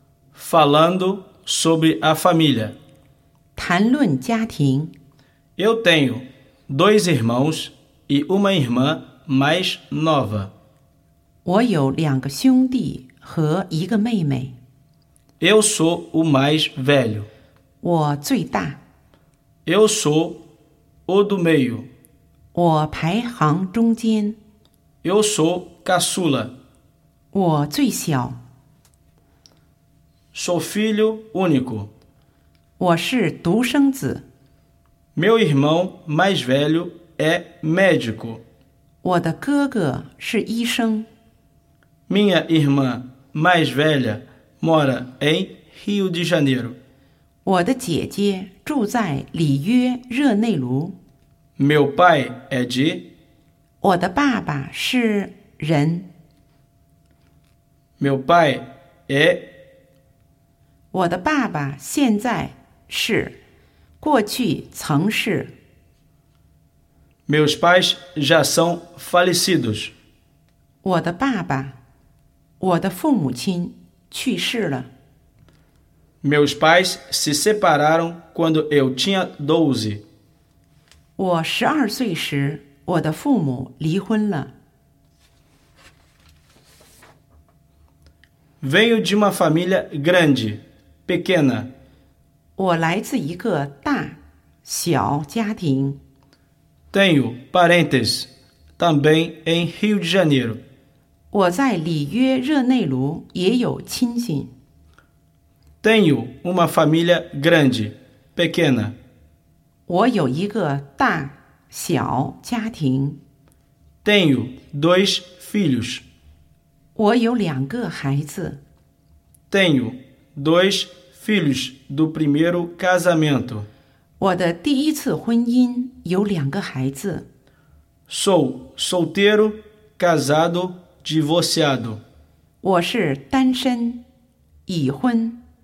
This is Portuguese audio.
Falando sobre a família. 谈论家庭。 Eu tenho dois irmãos e uma irmã mais nova. 我有两个兄弟和一个妹妹， Eu sou o mais velho. 我最大， Eu sou o do meio. 我排行中间， Eu sou caçula. 我最小， Sou filho único. 我是独生子， Meu irmão mais velho é médico. 我的哥哥是医生， Minha irmã mais velha mora em Rio de Janeiro. 我的姐姐住在里约热内卢， Meu pai é de. 我的爸爸是人， Meu pai é. 我的爸爸现在是，过去曾是， Meus pais já são falecidos. 我的爸爸，我的父母亲去世了。 Meus pais se separaram quando eu tinha 12. 我十二岁时，我的父母离婚了。 Venho de uma família grande, pequena. 我来自一个大小家庭， Tenho parentes também em Rio de Janeiro. 我在里约热内卢也有亲戚。 Tenho uma família grande, pequena. 我有一个大小家庭， Tenho dois filhos. 我有两个孩子， Tenho dois filhos do primeiro casamento. 我的第一次婚姻有两个孩子， Sou solteiro, casado, divorciado. 我是单身、已婚、